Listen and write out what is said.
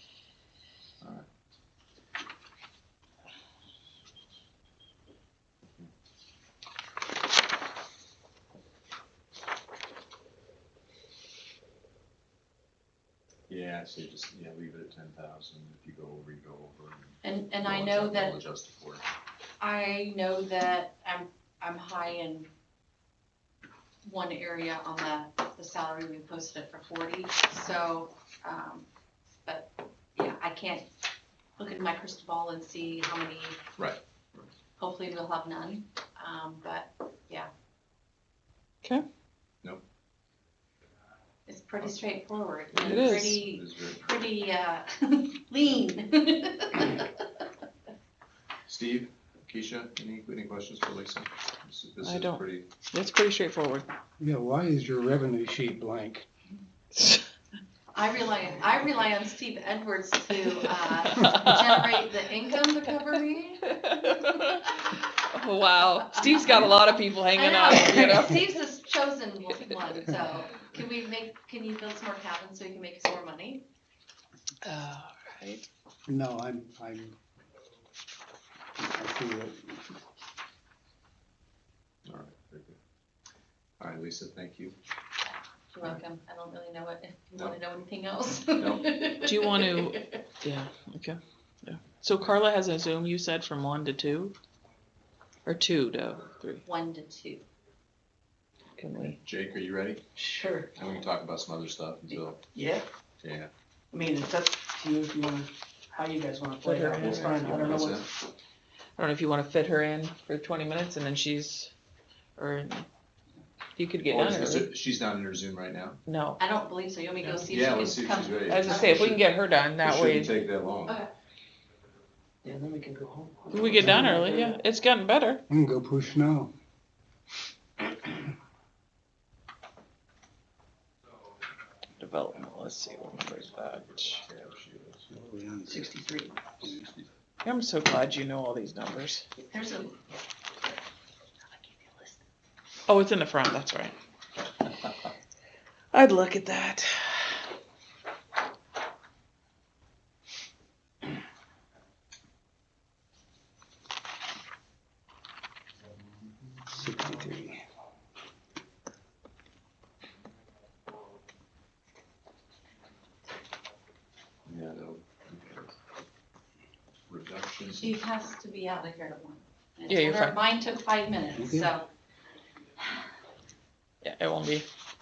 Yeah, so you just, yeah, leave it at ten thousand, if you go over, you go over. And, and I we'll know adjust- that, We'll adjust it for it. I know that I'm, I'm high in one area on the, the salary, we posted it for forty, so, um, but, yeah, I can't look at my crystal ball and see how many. Right. Hopefully we'll have none, um, but, yeah. 'Kay. Nope. It's pretty straightforward. It and is. Pretty, It's very- pretty, uh, lean. Steve, Keisha, any, any questions for Lisa? This is- this I is don't. pretty- It's pretty straightforward. Yeah, why is your revenue sheet blank? I rely, I rely on Steve Edwards to, uh, generate the income to cover me. wow, Steve's got a lot of people hanging out. You know. Steve's has chosen one, so can we make, can you build some more cabins so you can make some more money? All right. No, I'm, I'm. I see it. All right, very good. All right, Lisa, thank you. You're welcome. I don't really know what, if you wanna know anything else. No. Do you want to- Yeah. Okay. Yeah. So Carla has a Zoom. You said from one to two, or two to three. One to two. Can we? Jake, are you ready? Sure, And we can talk about some other stuff until, yeah, yeah. I mean, it's up to you if you wanna, how you guys wanna play it, it's fine, I don't know what. That's it? I don't know if you want to fit her in for 20 minutes and then she's, or you could get Or done. Oh, is early. this- She's not in her Zoom right now? No. I don't believe so. You want me to go see Yeah, if let's she see can if she's come? ready. I was gonna say, if we can get her done, that way It shouldn't take that long. Okay. Yeah, then we can go home. we get done early. Yeah, it's gotten better. I'm gonna go push snow. Development, let's see, what number is that? Yeah, she is. Sixty-three. I'm so glad you know all these numbers. There's a. Oh, it's in the front, that's right. I'd look at that. Sixty-three. Yeah, no. okay. Reduction. She has to be out of here at one. I Yeah, you're told her fine. Mine took five minutes, Okay. so, Yeah, it won't be.